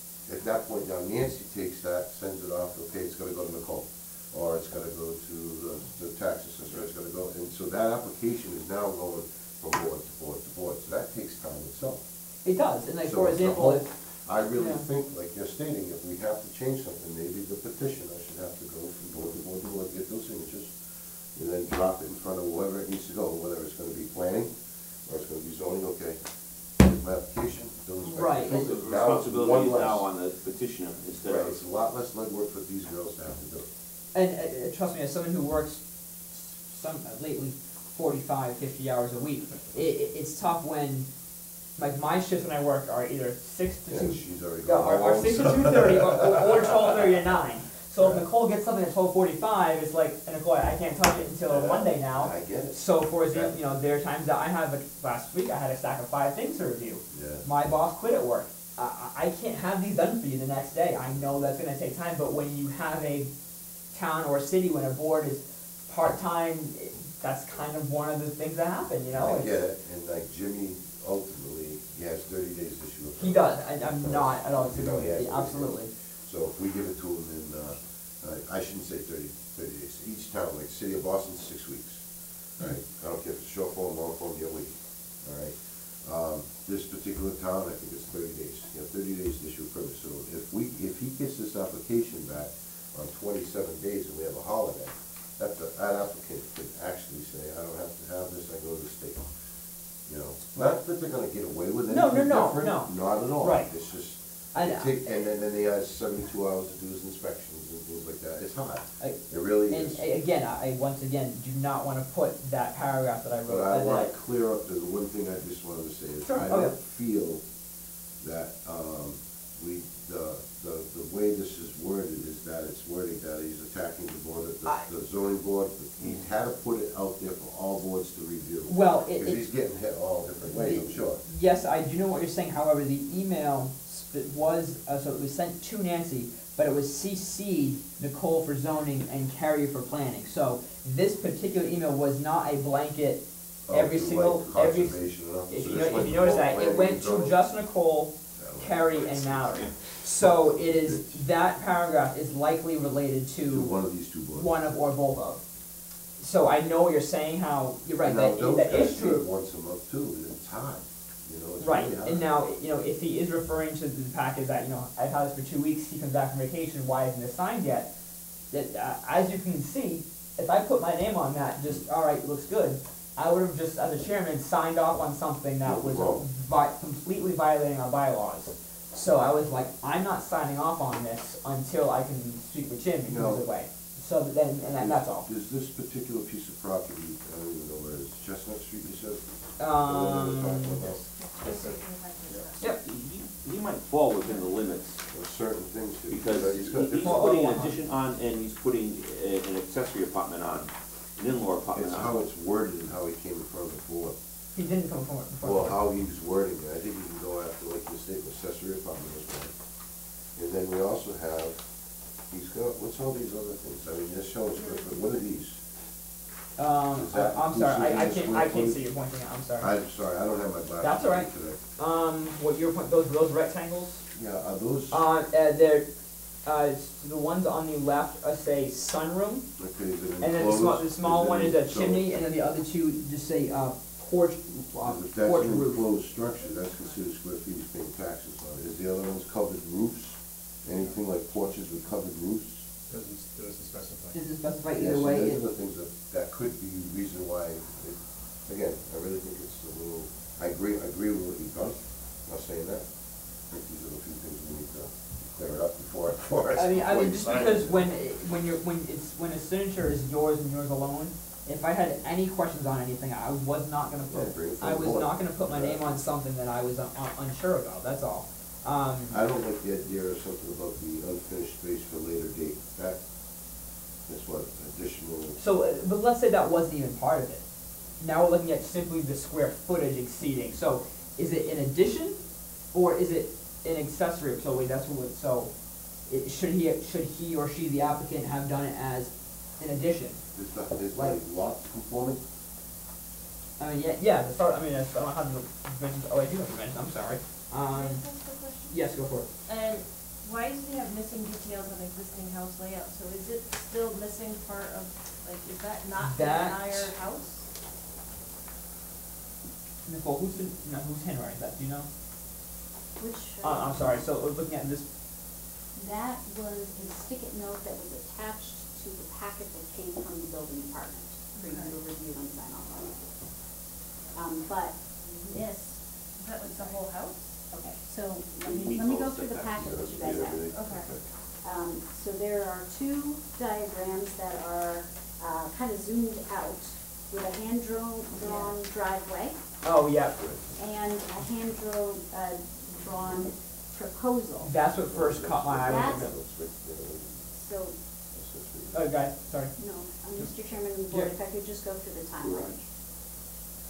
at that point, now Nancy takes that, sends it off, okay, it's gonna go to Nicole, or it's gonna go to the, the tax assessor, it's gonna go, and so that application is now going from board to board to board, so that takes time itself. It does, and like, So for it's the example, whole- if, I really Yeah. think, like you're stating, if we have to change something, maybe the petitioner should have to go from board to board to board, get those signatures, and then drop it in front of whoever it needs to go, whether it's gonna be planning, or it's gonna be zoning, okay. Here's My application, building inspector. Right. takes The it. Now it's responsibility is less. now on the petitioner instead Right, of. it's a lot less legwork for these girls to have to do. and, uh, uh, trust me, as someone who works some, lately 45, 50 hours a week, it, it, it's tough when, like, my shifts when I work are either six to And two, she's already yeah, are six to two thirty, or, or twelve thirty to nine. So if Nicole gets something at twelve forty-five, it's like, and Nicole, I can't touch it until Monday now. I get it, So for example, you know, there are times that I have, like, last week, I had a stack of five things to review. yeah. My boss quit at work. I, I can't have these done for you the next day. I know that's gonna take time, but when you have a town or city, when a board is part-time, that's kind of one of the things that happen, you know? I get it, and like Jimmy, ultimately, he has thirty days to issue a permit. He does, I, I'm not at all, You know, he has absolutely. So if we give it to him in, uh, I I shouldn't say 30 30 days, each town, like city of Boston, six weeks. All right, I don't care if it's short form, long form, a week, all right? Um, this particular town, I think it's thirty days, you have thirty days to issue a permit, so if we, if he gets this application back on twenty-seven days and we have a holiday, that, that applicant could actually say, I don't have to have this, I go to the state. You know, not that they're gonna get away with it. No, no, anything no, different, no. not at all. Right. It's just, And, it take- and then, then he has seventy-two hours to do his inspections and things like that, it's hard, I- it really And is. a- again, I, once again, do not wanna put that paragraph that I wrote. But I that- wanna clear up, there's one thing I just wanted to say, is Sure, I oh, don't feel that, um, we, the, the, the way this is worded is that it's wording that he's attacking the board, I- the, the zoning board, he had to put it out there for all boards to review. Well, it, Because it. he's getting hit all different ways, I'm sure. Yes, I do know what you're saying, however, the email sp- was, uh, so it was sent to Nancy, but it was CC Nicole for zoning and Carrie for planning. So this particular email was not a blanket, every to, single, like, every, Conservation and all. if So you, this if went you to notice both that, it planning went and to zoning? just Nicole, Carrie, and Mallory. So it is, that paragraph is likely related To one of these two boards. one of or both of. So I know what you're saying, how, you're right, Now, that, those that guys is meet true. Once a month too, and it's hard, you know, it's Right, really hard. and now, you know, if he is referring to the package that, you know, I've had this for two weeks, he comes back from vacation, why isn't it signed yet? That, uh, as you can see, if I put my name on that, just, all right, looks good, I would have just, as a chairman, signed off on something that was Wrong. vi- completely violating our bylaws. So I was like, I'm not signing off on this until I can speak with Jim, he No. moves away. So then, and that- that's all. Does this particular piece of property, I don't even know where it is, Chestnut Street, you said? Um, Yep. He, he might fall within the limits, There's certain things to. because he's he- got different- putting an addition on, and he's putting a- an accessory apartment on, an in-law apartment It's on. how it's worded and how he came in front of the board. He didn't come forward before. Well, how he was wording it, I think you can go after, like you state, accessory apartment as well. And then we also have, he's got, what's all these other things? I mean, this shows, what are these? Um, Is that I- I'm sorry, I, I inclusive can't, I can't see you pointing out, I'm sorry. I'm sorry, I don't have my glasses. That's all right. today. Um, what you're point, those, those rectangles? Yeah, are those, Uh, uh, they're, uh, the ones on the left, uh, say sunroom, okay, is it enclosed? and then the small, the small one is a so- chimney, and then the other two just say, uh, porch, uh, If that's porch an roof. enclosed structure, that's considered square feet, he's paying taxes on it. Is the other ones covered roofs? Anything like porches with covered roofs? Doesn't, doesn't specify. Doesn't specify Yeah, either so way, those it- are the things that, that could be the reason why, it- again, I really think it's a little, I agree, I agree with what you've done, not saying that. I think these are the few things we need to clear it up before, before I. I mean, I before mean, you just sign because it. when, it- when you're, when it's, when a signature is yours and yours alone, if I had any questions on anything, I was not gonna put, I was not gonna put my name on something that I was un- un- unsure about, that's all. Um, I don't like the idea of something about the unfinished space for later date, that, that's what, additional, so, uh, but let's say that wasn't even part of it. Now we're looking at simply the square footage exceeding, so is it an addition, or is it an accessory, so wait, that's what, so, it, should he, should he or she, the applicant, have done it as an addition? Is the, is the Like- lot conforming? I mean, yeah, yeah, the start, I mean, I don't have the dimensions, oh, I do have dimensions, I'm sorry. Um, I ask a question? yes, go for it. And why does he have missing details on existing house layout? So is it still missing part of, like, is that not the entire house? Nicole, who's, been- no, whose handwriting is that, do you know? Which, Uh, I'm sorry, so uh, looking at this, that was a stick-it note that was attached to the packet that came from the building department for you to review and sign off on. Um, but this, that was the whole house? okay, so let me, let me go through the setbacks. packet that you guys have. Okay. Um, so there are two diagrams that are, uh, kind of zoomed out with a hand-drawn, drawn driveway oh, yeah, and a hand-drawn, uh, drawn proposal. that's what first caught my eye. That's- So, Oh, guys, sorry. no, uh, Mr. Chairman of the board, Yeah. if I could just go through the timeline.